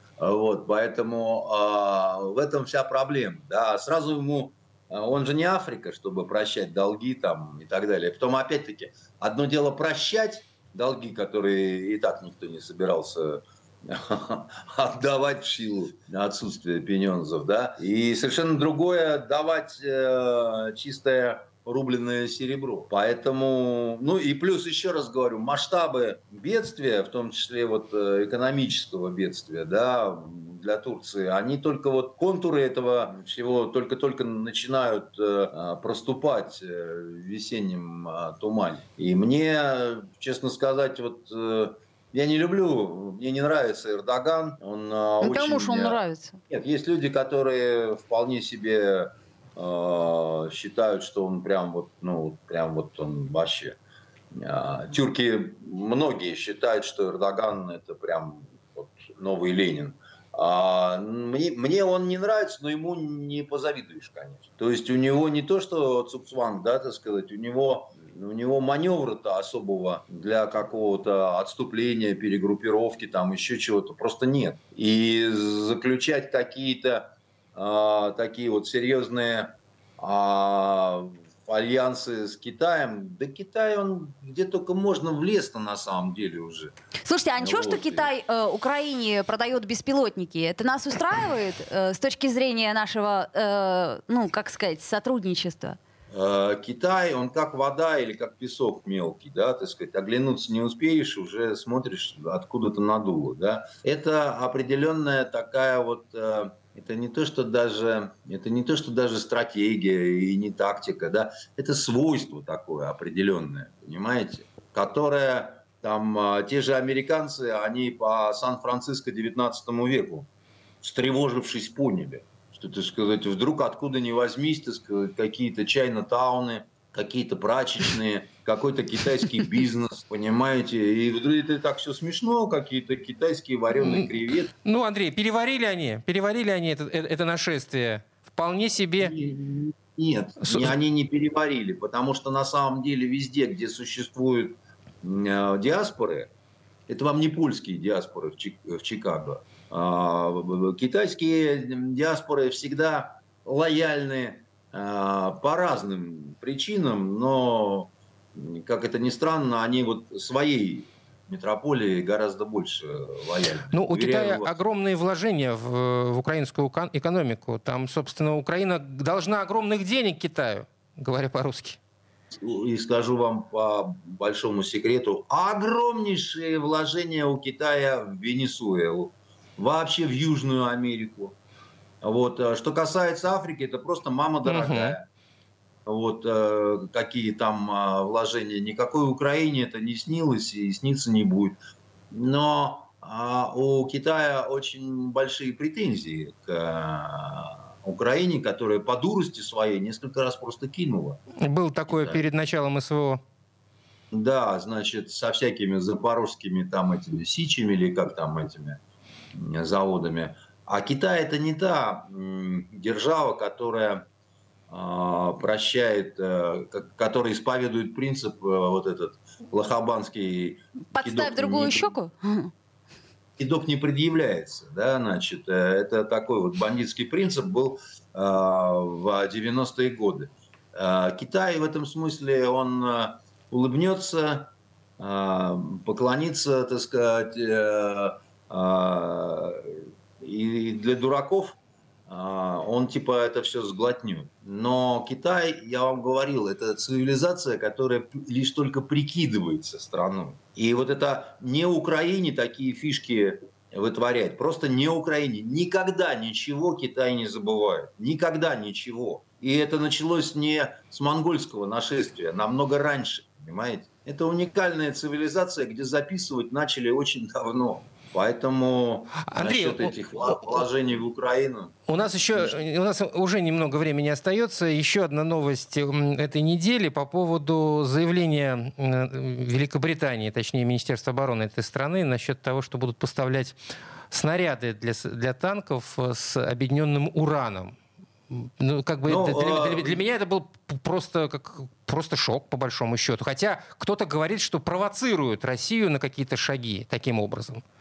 Вот, поэтому э, в этом вся проблема. Да, сразу ему он же не Африка, чтобы прощать долги там и так далее. Потом, опять-таки, одно дело прощать, долги, которые и так никто не собирался отдавать в силу отсутствия пенензов, да, и совершенно другое давать э, чистое рубленное серебро. Поэтому, ну и плюс еще раз говорю, масштабы бедствия, в том числе вот э, экономического бедствия, да, для Турции, они только вот контуры этого всего только-только начинают э, проступать э, в весеннем тумане. И мне, честно сказать, вот я не люблю, мне не нравится Эрдоган. Он ну, очень... Кому же он нравится? Нет, есть люди, которые вполне себе э, считают, что он прям вот, ну, прям вот он вообще. Э, тюрки многие считают, что Эрдоган это прям вот новый Ленин. А, мне, мне он не нравится, но ему не позавидуешь, конечно. То есть у него не то, что Цукцванг, да, так сказать, у него, у него маневра-то особого для какого-то отступления, перегруппировки, там еще чего-то просто нет. И заключать какие-то такие вот серьезные а, альянсы с Китаем. Да Китай, он где только можно влез-то на самом деле уже. Слушайте, а ничего, вот. что Китай э, Украине продает беспилотники? Это нас устраивает э, с точки зрения нашего, э, ну, как сказать, сотрудничества? Э, Китай, он как вода или как песок мелкий, да, так сказать, оглянуться не успеешь, уже смотришь, откуда-то надуло, да. Это определенная такая вот э, это не то, что даже, это не то, что даже стратегия и не тактика, да, это свойство такое определенное, понимаете, которое там а, те же американцы, они по Сан-Франциско 19 веку, встревожившись, поняли, что, так сказать, вдруг откуда ни возьмись, так сказать, какие-то чайно-тауны, какие-то прачечные, какой-то китайский бизнес, понимаете? И вдруг это так все смешно, какие-то китайские вареные креветки. Ну, Андрей, переварили они, переварили они это, это, это нашествие. Вполне себе... Нет, С... они не переварили, потому что на самом деле везде, где существуют э, диаспоры, это вам не польские диаспоры в, Чик- в Чикаго, а, китайские диаспоры всегда лояльны по разным причинам, но, как это ни странно, они вот своей метрополии гораздо больше лояльны. Ну, у Китая вас. огромные вложения в, в украинскую экономику. Там, собственно, Украина должна огромных денег Китаю, говоря по-русски. И скажу вам по большому секрету, огромнейшие вложения у Китая в Венесуэлу, вообще в Южную Америку. Вот. Э, что касается Африки, это просто мама дорогая. Угу. Вот э, какие там э, вложения. Никакой Украине это не снилось и сниться не будет. Но у Китая очень большие претензии к Украине, которая по дурости своей несколько раз просто кинула. Был такое Китай. перед началом СВО. Да, значит, со всякими запорожскими там этими сичами или как там этими заводами. А Китай это не та держава, которая а, прощает, э, который исповедует принцип э, вот этот лохабанский. Подставь другую не, щеку? Кидок не предъявляется, да, значит, э, это такой вот бандитский принцип был в 90-е годы. Китай в этом смысле, он улыбнется, поклонится, так сказать, и для дураков а, он типа это все сглотнет. Но Китай, я вам говорил, это цивилизация, которая лишь только прикидывается страной. И вот это не Украине такие фишки вытворяет. Просто не Украине. Никогда ничего Китай не забывает. Никогда ничего. И это началось не с монгольского нашествия, намного раньше, понимаете? Это уникальная цивилизация, где записывать начали очень давно. Поэтому Андрей, насчет этих положений в Украину... У нас еще, у нас уже немного времени остается. Еще одна новость этой недели по поводу заявления Великобритании, точнее Министерства обороны этой страны, насчет того, что будут поставлять снаряды для, для танков с объединенным ураном. Ну, как бы ну, для, для, для меня это был просто, как, просто шок, по большому счету. Хотя кто-то говорит, что провоцирует Россию на какие-то шаги таким образом.